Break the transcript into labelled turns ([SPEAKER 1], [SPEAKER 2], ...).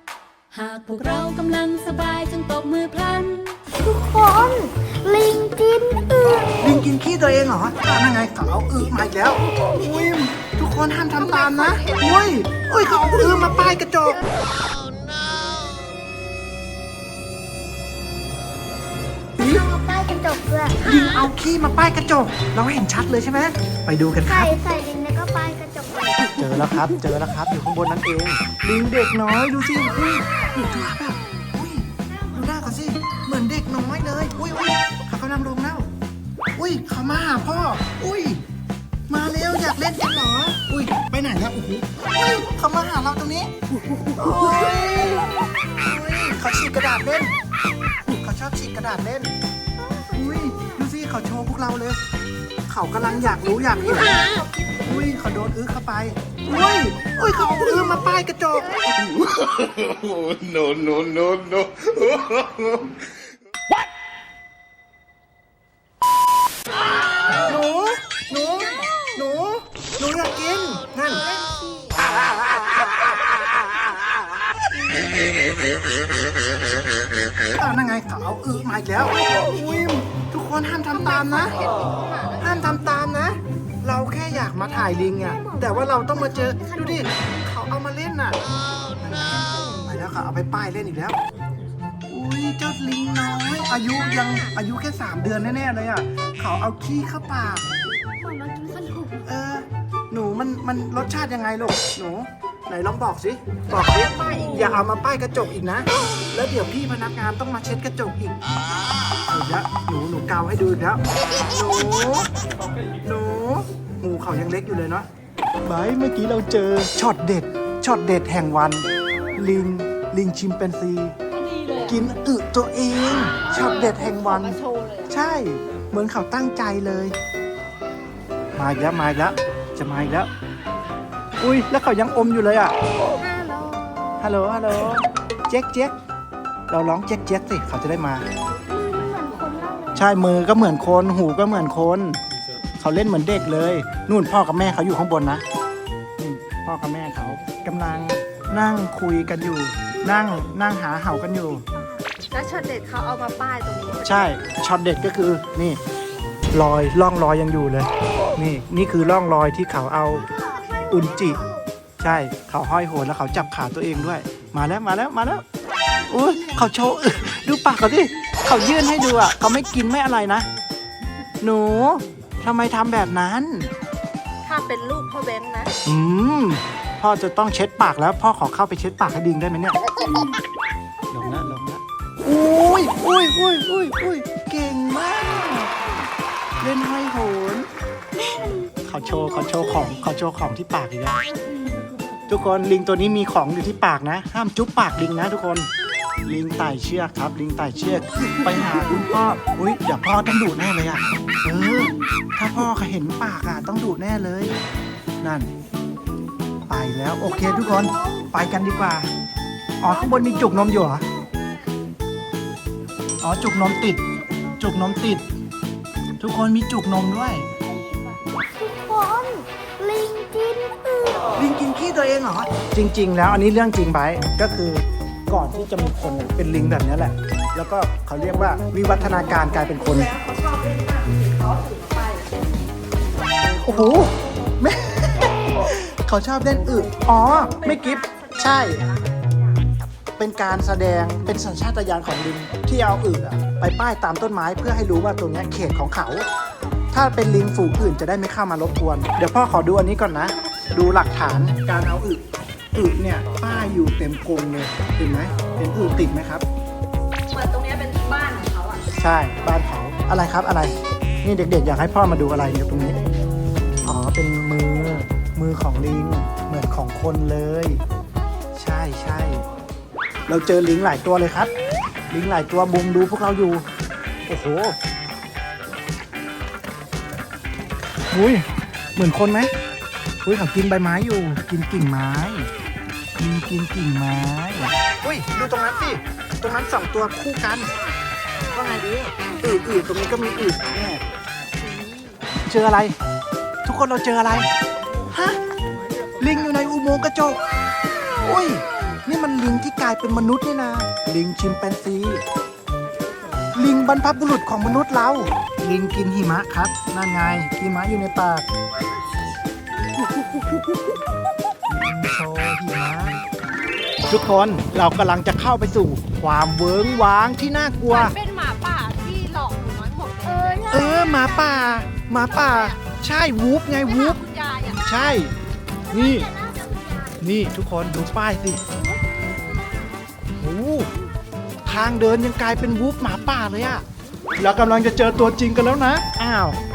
[SPEAKER 1] หากพวกเรากำลังสบายจงตบมือพลัน
[SPEAKER 2] ทุกคนลิงกินอึ
[SPEAKER 3] ลิงกินขี้ตัวเองเหรออ่านั่นไงเขาเอาอึมาอีกแล้ว อุ้ยทุกคนห้ามทำตามนะ อุ้ยอุ้ยเขาเอาอึมาป้ายกระจก
[SPEAKER 2] เอาป้ายกระจกด้วย
[SPEAKER 3] ลิงเอาขี้มาป้ายกระจก เราเห็นชัดเลยใช่ไหม ไปดูกันค
[SPEAKER 2] ใส่
[SPEAKER 3] รับ
[SPEAKER 2] ใส่ลิง เลย
[SPEAKER 3] เจอแล้วครับ เจอแล้วครับ อยู่ข้างบนนั่นเอง ลิงเด็กน้อยดูสิอุ้ยดูตัวแบบอุ้ยดูหน้าเขาสิเหมือนเด็กน้อยเลย อุ้ยอุ้ยเขากำลังลงแล้ว อุ้ยเขามาหาพ่อ อุ้ยมาเร็วอยากเล่นกันเหรอ อุ้ยไปไหนแล้วโอ้โหอุ้ยเขามาหาเราตรงนี้โอ้ยอุ้ยเขาฉีกกระดาษเล่นเขาชอบฉีกกระดาษเล่น อุ้ยดูสิเขาโชว์พวกเราเลย เขากำลังอยากรู้อยากเห็นอุ้ยเขาโดนอื้อเข้าไปอุ้ยอุ้ยเขาเอาอื้อมาป้ายกระจก
[SPEAKER 4] Oh, no, no, no, no.
[SPEAKER 3] หนู หนู หนู หนูอยากกิน นั่นตอนนั่นไงเขาเอาอื้อมาอีกแล้ว อุ้ยทุกคนห้ามทำตามนะห้ามท ถ่ายลิงอะแต่ว่าเราต้องมาเจอดูดิเขาเอามาเล่นน่ะไปแล้วค่ะเอาไปป้ายเล่นอีกแล้ว อุ้ยเจ้าลิงน้อยอายุยังอายุแค่สามเดือนแน่ๆเลยอะเขาเอาขี้เข้าปาก
[SPEAKER 2] เหมือนมากินขนม
[SPEAKER 3] เออหนูมันมันรสชาติยังไงลูกหนูไหนลองบอกสิบอกสิอย่าเอามาป้ายกระจกอีกนะ แล้วเดี๋ยวพี่พนักงานต้องมาเช็ดกระจกอีกเอาอีกแล้วหนูหนูเกาให้ดูอีกแล้วหนูหนูหู เขายังเล็กอยู่เลยเนาะไบร์ทเมื่อกี้เราเจอช็อตเด็ดช็อตเด็ดแห่งวัน ลิงลิงชิมแปนซีกินอึตัวเองช็อตเด็ดแห่งวันใช่ เหมือนเขาตั้งใจเลย มาอีกแล้วมาอีกแล้วจะมาอีกแล้ว อุ้ยแล้วเขายังอมอยู่เลยอะ
[SPEAKER 2] ฮัลโหล
[SPEAKER 3] ฮัลโหลฮัลโหลเจ๊กเจ๊กเราร้องเจ๊กเจ๊กสิ เขาจะได้มา
[SPEAKER 2] มันเหมือนคนเล่าเลย
[SPEAKER 3] ใช่ มือก็เหมือนคน หูก็เหมือนคน เขาเล่นเหมือนเด็กเลย นู่นพ่อกับแม่เขาอยู่ข้างบนนะนี่พ่อกับแม่เขากำลังนั่งคุยกันอยู่ นั่งนั่งหาเห่ากันอยู่
[SPEAKER 5] แล้วช็อตเด็ดเขาเอามาป้ายตรงนี้
[SPEAKER 3] ใช่ช็อตเด็ดก็คือนี่ รอยร่องรอยยังอยู่เลย นี่นี่คือร่องรอยที่เขาเอา อุนจิ ใช่เขาห้อยโหนแล้วเขาจับขาตัวเองด้วย มาแล้วมาแล้วมาแล้วอุ้ยเขาโชว์ ดูปากเขาดิเขายื่นให้ดูอะเขาไม่กินไม่อะไรนะ หนู ทำไมทำแบบนั้น
[SPEAKER 5] ถ้าเป็นลูกพ่อแบงค์นะ
[SPEAKER 3] อืม พ่อจะต้องเช็ดปากแล้วพ่อขอเข้าไปเช็ดปากให้ดิงได้ไหมเนี่ยลงนะลงนะอุ้ยอุ้ยอุ้ยอุ้ยอุ้ยเก่งมาก เล่นห้อยโหนเขาโชว์เขาโชว์ของเขาโชว์ของที่ปากอีกแล้วทุกคนลิงตัวนี้มีของอยู่ที่ปากนะ ห้ามจุ๊บปากลิงนะทุกคน ลิงไต่เชือกครับ ลิงไต่เชือก ไปหาคุณพ่ออุ้ยเดี๋ยวพ่อต้องดุแน่เลยอะเออถ้าพ่อเขาเห็นปากอะต้องดุแน่เลย นั่น ไปแล้วโอเคทุกคนไปกันดีกว่าอ๋อข้างบนมีจุกนมอยู่เหรออ๋อจุกนมติด จุกนมติด ทุกคนมีจุกนมด้วย
[SPEAKER 2] ทุกคนลิงกินอึ
[SPEAKER 3] ลิงกินขี้ตัวเองเหรอจริง ๆ แล้วอันนี้เรื่องจริงไปก็คือ ก่อนที่จะมีคนเป็นลิงแบบนี้แหละ แล้วก็เขาเรียกว่าวิวัฒนาการกลายเป็นคน โอ้โหแม่เขาชอบเล่นอึอ๋อ ไม่กิฟใช่ เป็นการแสดงเป็นสัญชาตญาณของลิงที่เอาอึไปป้ายตามต้นไม้เพื่อให้รู้ว่าตรงนี้เขตของเขา ถ้าเป็นลิงฝูงอื่นจะได้ไม่เข้ามารบกวน เดี๋ยวพ่อขอดูอันนี้ก่อนนะ ดูหลักฐานการเอาอึ อึเนี่ยป้ายอยู่เต็มกรงเลยเห็นไหมเห็นอึติดไหมครับ
[SPEAKER 5] เหมือนตรงเนี้ยเป็นบ้านของเขาอะ
[SPEAKER 3] ใช่บ้านเขาอะไรครับอะไร นี่เด็กๆ อยากให้พ่อมาดูอะไรอยู่ตรงนี้ อ๋อเป็นมือมือของลิงเหมือนของคนเลย ใช่ใช่เราเจอลิงหลายตัวเลยครับ ลิงหลายตัวบุมดูพวกเราอยู่โอ้โหอุ้ยเหมือนคนไหม อุ้ยเขากินใบไม้อยู่ กินกิ่งไม้ลิงกินกิ่งไม้ อุ้ยดูตรงนั้นสิ ตรงนั้นสองตัวคู่กันว่าไงดีอืดอืดตรงนี้ก็มีอืดแน่เจออะไร ทุกคนเราเจออะไร ฮะ ลิงอยู่ในอุโมงค์กระจก อุ้ย นี่มันลิงที่กลายเป็นมนุษย์นี่นะ ลิงชิมแปนซี ลิงบรรพบุรุษของมนุษย์เรา ลิงกินหิมะครับ นั่นไงหิมะอยู่ในปาก โชว์หิมะทุกคนเรากำลังจะเข้าไปสู่ความเวิ้งว้างที่น่ากลัว
[SPEAKER 5] มันเป็นหมาป่าที่หลอกหนูน้อยหมด
[SPEAKER 2] เออ
[SPEAKER 3] เออหมาป่า หมาป่า ใช่วูฟไงวูฟ
[SPEAKER 5] คุณยายอะ
[SPEAKER 3] ใช่ นี่ นี่ทุกคนดูป้ายสิโอ้โหทางเดินยังกลายเป็นวูฟหมาป่าเลยอะเรากำลังจะเจอตัวจริงกันแล้วนะ อ้าว